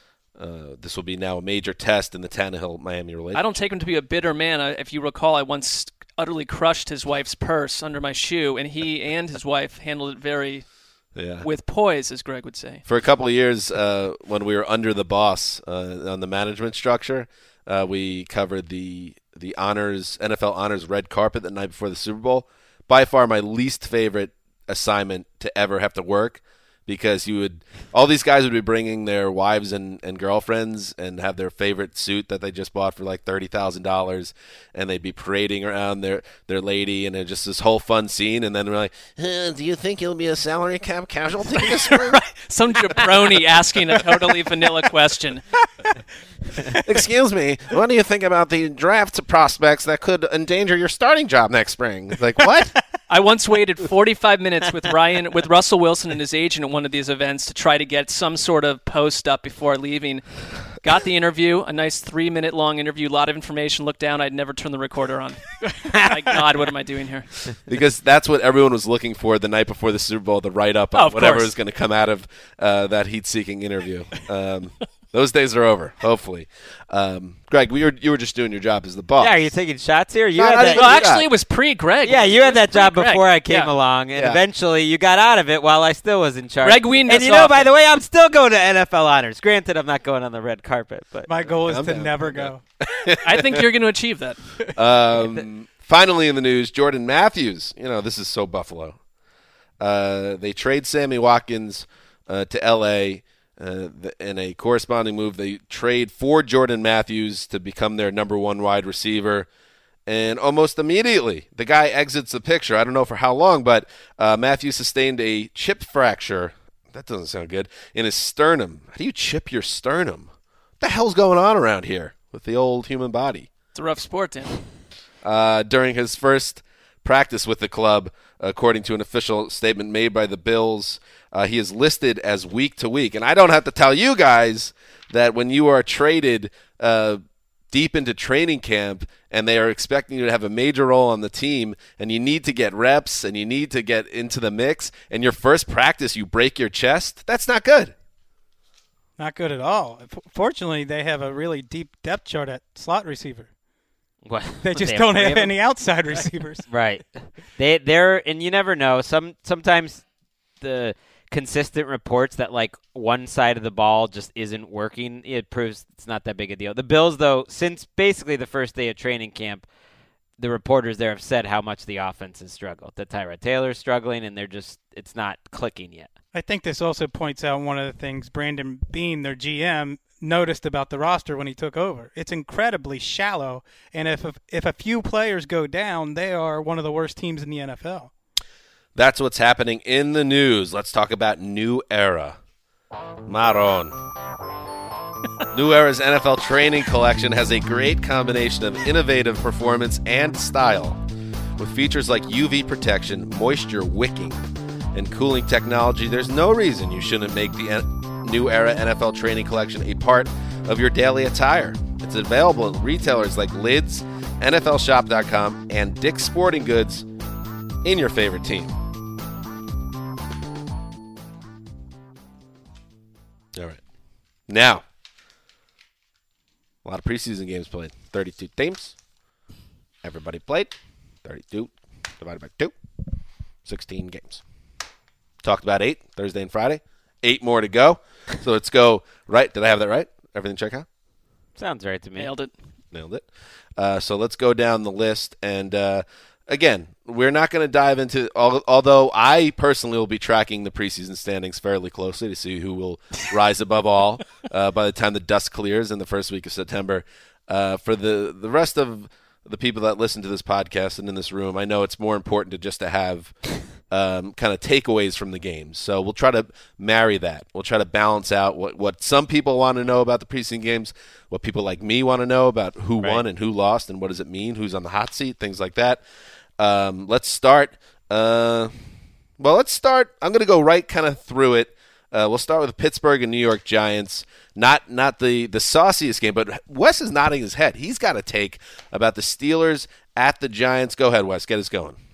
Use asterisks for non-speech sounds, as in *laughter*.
uh, this will be now a major test in the Tannehill Miami relationship. I don't take him to be a bitter man. I- If you recall, I once utterly crushed his wife's purse under my shoe, and he and his wife handled it very Yeah. with poise, as Greg would say. For a couple of years, uh, when we were under the boss uh, on the management structure, uh, we covered the the honors NFL honors red carpet the night before the Super Bowl. By far, my least favorite assignment to ever have to work because you would all these guys would be bringing their wives and, and girlfriends and have their favorite suit that they just bought for like thirty thousand dollars and they'd be parading around their their lady and just this whole fun scene and then they're like "Uh, do you think you'll be a salary cap casualty this *laughs* spring Some jabroni asking a totally vanilla question. *laughs* Excuse me, what do you think about the draft prospects that could endanger your starting job next spring? Like what? I once waited 45 minutes with Ryan, with Russell Wilson and his agent at one of these events to try to get some sort of post up before leaving. Got the interview, a nice three minute long interview, a lot of information. Looked down, I'd never turn the recorder on. My God, what am I doing here? *laughs* because that's what everyone was looking for the night before the Super Bowl, the write up Oh, of whatever course. was going to come out of uh, that heat seeking interview. Um, those days are over, hopefully. Um, Greg, we were, you were just doing your job as the boss. Yeah, are you taking shots here? You No, had that, even Well, that. actually, it was pre Greg. yeah, you had that job pre-Greg. before I came Yeah. along, and Yeah. eventually you got out of it while I still was in charge. Greg weaned and us you know, off by it. the way, I'm still going to NFL honors. Granted, I'm not going on the red carpet, but My goal is I'm to down. never go. *laughs* I think you're going to achieve that. *laughs* Um, finally, in the news, Jordan Matthews. You know, this is so Buffalo. Uh, they trade Sammy Watkins uh, to L.A. Uh, in a corresponding move. They trade for Jordan Matthews to become their number one wide receiver. And almost immediately, the guy exits the picture. I don't know for how long, but uh, Matthews sustained a chip fracture. That doesn't sound good. In his sternum. How do you chip your sternum? What the hell's going on around here with the old human body? It's a rough sport, Dan. uh, during his first practice with the club, according to an official statement made by the Bills. Uh, he is listed as week to week, and I don't have to tell you guys that when you are traded uh, deep into training camp and they are expecting you to have a major role on the team and you need to get reps and you need to get into the mix and your first practice you break your chest that's not good Not good at all. Fortunately, they have a really deep depth chart at slot receiver. What? *laughs* They just They don't have have any *laughs* outside receivers. Right. They they're and you never know. Some sometimes the consistent reports that like one side of the ball just isn't working, it proves it's not that big a deal. The Bills though, since basically the first day of training camp, the reporters there have said how much the offense has struggled. That Tyrod Taylor's struggling and they're just it's not clicking yet. I think this also points out one of the things Brandon Beane, their GM, noticed about the roster when he took over. It's incredibly shallow, and if a, if a few players go down, they are one of the worst teams in the NFL. That's what's happening in the news let's talk about new era maron *laughs* New Era's NFL training collection has a great combination of innovative performance and style. With features like UV protection, moisture wicking, and cooling technology, there's no reason you shouldn't make the N- New Era NFL training collection a part of your daily attire. It's available at retailers like Lids, NFLShop.com, and Dick's Sporting Goods in your favorite team. Now, a lot of preseason games played. 32 teams. Everybody played. 32 divided by 2. 16 games. Talked about 8 Thursday and Friday. 8 more to go. So let's go right. Did I have that right? Everything check out? Sounds right to me. Nailed it. Nailed it. Uh, so let's go down the list. And uh, again, we're not going to dive into, although I personally will be tracking the preseason standings fairly closely to see who will *laughs* rise above all uh, by the time the dust clears in the first week of September. Uh, for the, the rest of the people that listen to this podcast and in this room, I know it's more important to just to have um, kind of takeaways from the games. So we'll try to marry that. We'll try to balance out what, what some people want to know about the preseason games, what people like me want to know about who won and who lost, and what does it mean, who's on the hot seat, things like that. Um, let's start. Uh, well, let's start. I'm going to go right kind of through it. Uh, we'll start with Pittsburgh and New York Giants. Not not the the sauciest game, but Wes is nodding his head. He's got a take about the Steelers at the Giants. Go ahead, Wes. Get us going.